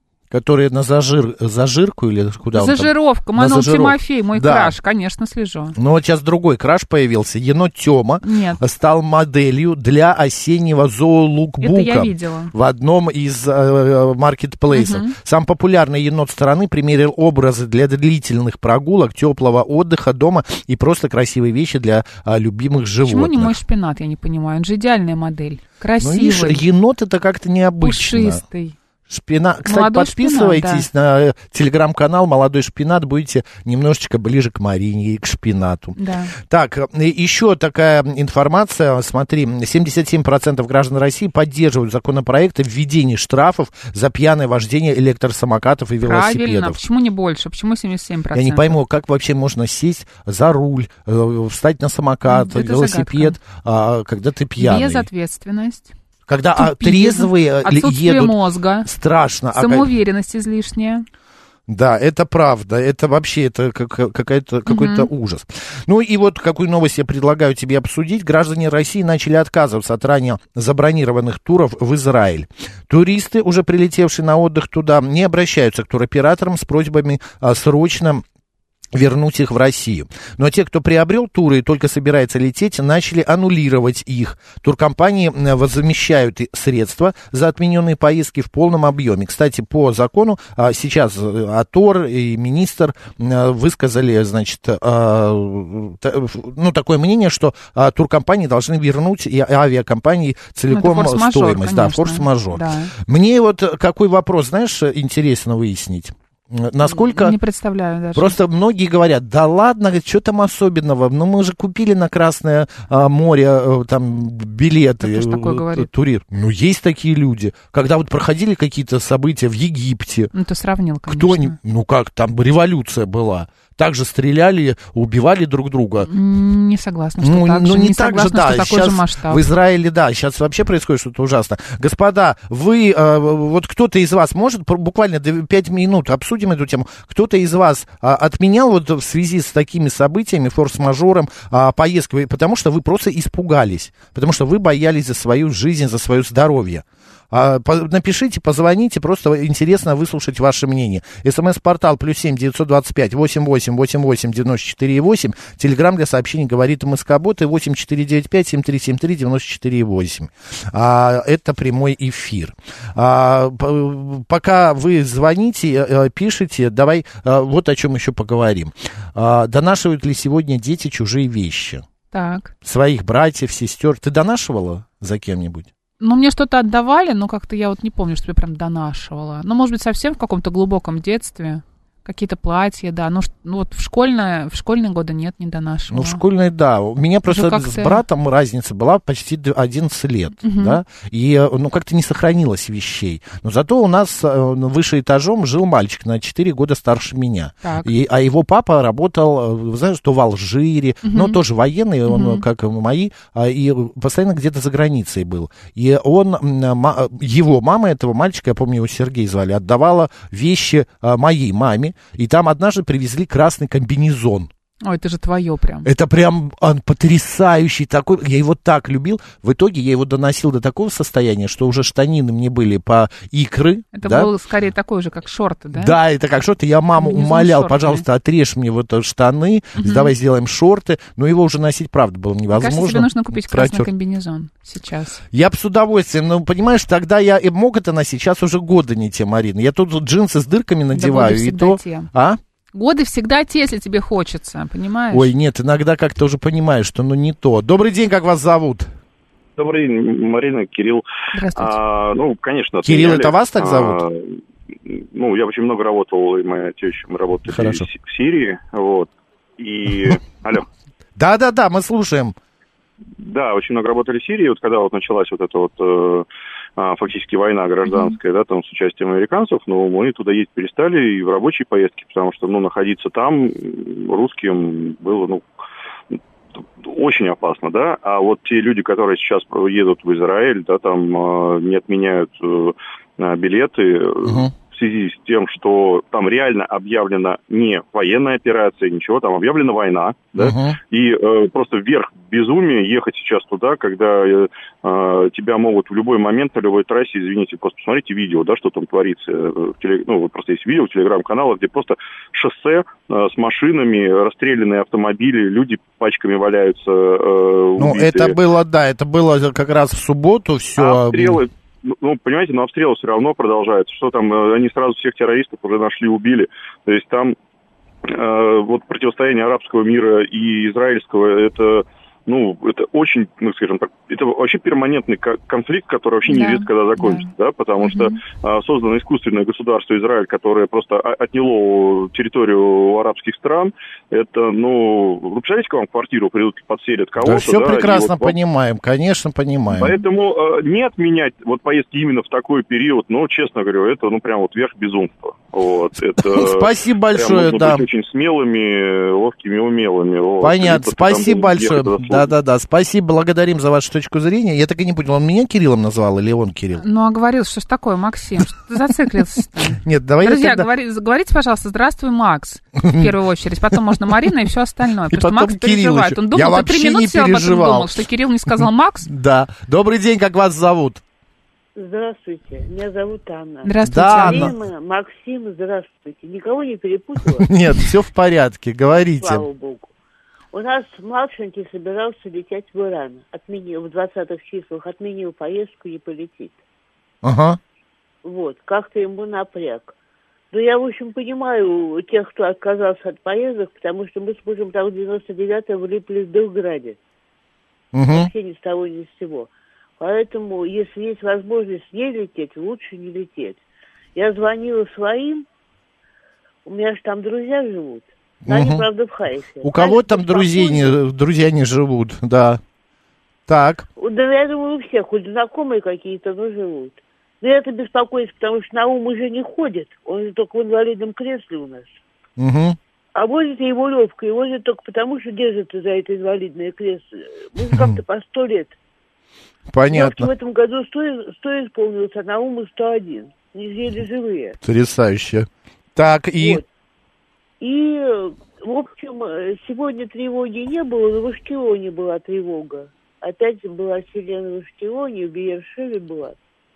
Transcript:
который на зажир, зажирку или куда он там? Зажировка. На Манол зажиров- Тимофей, мой Да. краш. Конечно, слежу. Ну вот сейчас другой краш появился. Енот Тёма Нет. стал моделью для осеннего зоолукбука. Это я видела. В одном из э, маркетплейсов. Сам популярный енот страны примерил образы для длительных прогулок, теплого отдыха дома и просто красивые вещи для э, любимых животных. Почему не мой шпинат, я не понимаю. Он же идеальная модель. Ну, видишь, Красивый, енот это как-то необычно. пушистый. Шпина... Кстати, Молодой подписывайтесь на э, телеграм-канал «Молодой шпинат». Будете немножечко ближе к Марине и к шпинату. Да. Так, э, еще такая информация. Смотри, 77% граждан России поддерживают законопроект о введении штрафов за пьяное вождение электросамокатов и Правильно. велосипедов. Почему не больше? Почему 77%? Я не пойму, как вообще можно сесть за руль, э, встать на самокат, Это велосипед, а, когда ты пьяный. Безответственность. Когда а, тупизм, трезвые ли- Отсутствие едут мозга. Страшно. А как- Самоуверенность излишняя. Да, это правда. Это вообще это как- какая-то, какой-то ужас. Ну и вот какую новость я предлагаю тебе обсудить. Граждане России начали отказываться от ранее забронированных туров в Израиль. Туристы, уже прилетевшие на отдых туда, не обращаются к туроператорам с просьбами а, срочно вернуть их в Россию. Но те, кто приобрел туры и только собирается лететь, начали аннулировать их. Туркомпании э, возмещают и средства за отмененные поездки в полном объеме. Кстати, по закону а, сейчас э, АТОР и министр э, высказали, значит, э, т- э, ну, такое мнение, что а, туркомпании должны вернуть и авиакомпании целиком Ну, форс-мажор, стоимость. Да, конечно. форс-мажор. Да. Мне вот э, какой вопрос, знаешь, э, интересно выяснить. Э, Насколько Не представляю даже. Просто многие говорят, да ладно, что там особенного? Ну, мы же купили на Красное а, море э, там билеты. Да кто ж такое э, говорит? тури- Ну, есть такие люди. Когда вот проходили какие-то события в Египте, Ну, ты сравнил, конечно. кто-нибудь, ну как, там революция была. также стреляли, убивали друг друга. М, Не согласна, что ну, так ну, же. не, так же, согласна, да. что такой сейчас же масштаб. В Израиле, да, сейчас вообще происходит что-то ужасное. Господа, вы, э, вот кто-то из вас может, пр- буквально д- пять минут обсудим эту тему, кто-то из вас а, отменял вот в связи с такими событиями, форс-мажором, а, поездку, и потому что вы просто испугались, потому что вы боялись за свою жизнь, за свое здоровье. А, по- Напишите, позвоните, просто интересно выслушать ваше мнение. СМС-портал плюс семь девятьсот двадцать пять восемь восемь восемь восемь девяносто четыре и восемь. Телеграмм для сообщений говорит МСК-бот и восемь четыре девять пять семь три семь три девяносто четыре и восемь. А, Это прямой эфир. А, п- Пока вы звоните, э, пишите, давай э, вот о чем еще поговорим. А, Донашивают ли сегодня дети чужие вещи? Так. Своих братьев, сестер. Ты донашивала за кем-нибудь? Ну, мне что-то отдавали, но как-то я вот не помню, что я прям донашивала. Ну, может быть, совсем в каком-то глубоком детстве. Какие-то платья, да. Ну, ш- ну, вот в, школьное, в школьные годы нет, не донашивала. Ну, в школьной, да. У меня просто Ну, как с ты- братом разница была почти д- 11 лет, да. И, э, ну, как-то не сохранилось вещей. Но зато у нас э, ну, выше этажом жил мальчик на 4 года старше меня. Так. И, а его папа работал, э, знаешь, что в Алжире, но тоже военный, он, э, как и мои, а, и постоянно где-то за границей был. И он, м, э, ма- э, его мама этого мальчика, я помню, его Сергей звали, отдавала вещи э, моей маме. И там однажды привезли красный комбинезон. Ой, это же твое прям. Это прям он потрясающий такой. Я его так любил. В итоге я его доносил до такого состояния, что уже штанины мне были по икры. Это да? было скорее такое же, как шорты, да? Да, это как что-то. Я маму Комбинезон с умолял, шортами. пожалуйста, отрежь мне вот э, штаны, давай сделаем шорты. Но его уже носить, правда, было Мне невозможно. кажется, тебе нужно купить красный Протёр. комбинезон сейчас. Я бы с удовольствием, но понимаешь, тогда я и мог это носить, сейчас уже года не те, Марина. Я тут вот джинсы с дырками надеваю, и всегда то... те. А? Годы всегда те, если тебе хочется, понимаешь? Ой, нет, иногда как-то уже понимаешь, что ну не то. Добрый день, как вас зовут? Добрый день, Марина, Кирилл. Здравствуйте. А, ну, конечно. Кирилл, отменяли. это вас так зовут? А, ну, я очень много работал, и моя теща, мы работали Хорошо. в Си- в Сирии, вот. И, алло, Да-да-да, мы слушаем. да, очень много работали в Сирии, вот когда вот началась вот эта вот э, а, фактически война гражданская, да, там с участием американцев, но мы туда ездить перестали и в рабочие поездки, потому что, ну, находиться там м, русским было, ну, очень опасно, да. А вот те люди, которые сейчас едут в Израиль, да, там э, не отменяют э, э, билеты э, Мгм. в связи с тем, что там реально объявлена не военная операция, ничего, там объявлена война, да. Мгм. И э, просто вверх безумия ехать сейчас туда, когда э, э, тебя могут в любой момент на любой трассе, извините, просто посмотрите видео, да, что там творится. э, в теле- Ну, вот просто есть видео в телеграм-каналах, где просто шоссе э, с машинами, расстрелянные автомобили, люди пачками валяются. э, Ну, убитые. это было, да, это было как раз в субботу все. А обстрелы, ну, ну, понимаете, но обстрелы все равно продолжаются. Что там, э, они сразу всех террористов уже нашли, убили. То есть там э, вот противостояние арабского мира и израильского, это, ну, это очень, ну, скажем так, это вообще перманентный ко- конфликт, который вообще Да, неизвестно, когда закончится, да, потому что э, создано искусственное государство Израиль, которое просто о- отняло территорию у арабских стран. Это, ну, вы представляете, к вам в квартиру придут, подселят кого-то, все да, и прекрасно вот вам- понимаем, конечно, понимаем. Поэтому э, не отменять вот поездки именно в такой период, но, честно говорю, это, ну, прям вот верх безумства. Вот, это... Спасибо прям большое, нужно да. быть э, очень смелыми, ловкими, умелыми. вот. Либо Понятно, ты там спасибо будешь ехать большое. заслуженно. Да-да-да, спасибо, благодарим за вашу точку зрения. Я так и не понял, он меня Кириллом назвал или он Кирилл? Ну, а говорил, что ж такое, Максим, что ты зациклился там? Нет, давай я Друзья, тогда- говори- говорите, пожалуйста, здравствуй, Макс, в первую очередь. Потом можно Марина и все остальное. Потому что потом Макс Кирилл переживает. еще. Он Я думал, ты вообще три не минуты сел об этом переживал. думал, что Кирилл не сказал Макс. Да. Добрый день, как вас зовут? Здравствуйте, меня зовут Анна. Здравствуйте, Да, ну. Анна. Анна. Время, Максим, здравствуйте. Никого не перепутала? Нет, все в порядке, говорите. Слава богу. У нас младшенький собирался лететь в Иран. Отменил, в 20-х числах отменил поездку и полетит. Ага. Вот, как-то ему напряг. Но я, в общем, понимаю тех, кто отказался от поездок, потому что мы с мужем там в 99-м влипли в Белграде. Мгм. вообще ни с того, ни с сего. Поэтому, если есть возможность не лететь, лучше не лететь. Я звонила своим, у меня же там друзья живут. Но Они, Мгм. правда, в Хайфе. У кого Хайф там друзей спокойно. не, друзья не живут, да. Так, Да, я думаю, у всех, хоть знакомые какие-то, но живут. Но я это беспокоюсь, потому что Наум уже не ходит. Он же только в инвалидном кресле у нас. Мгм. А возят его ловко, и возят только потому, что держится за это инвалидное кресло. Мужикам-то по сто лет. Бабке в Понятно. этом году 100, 100 исполнилось, а Науму 101. Не съели живые. Потрясающе. Так, и... И, э, в общем, э, сегодня тревоги не было, но в Вашкелоне была тревога. Опять была сирена в Вашкелоне, в Биершеве была.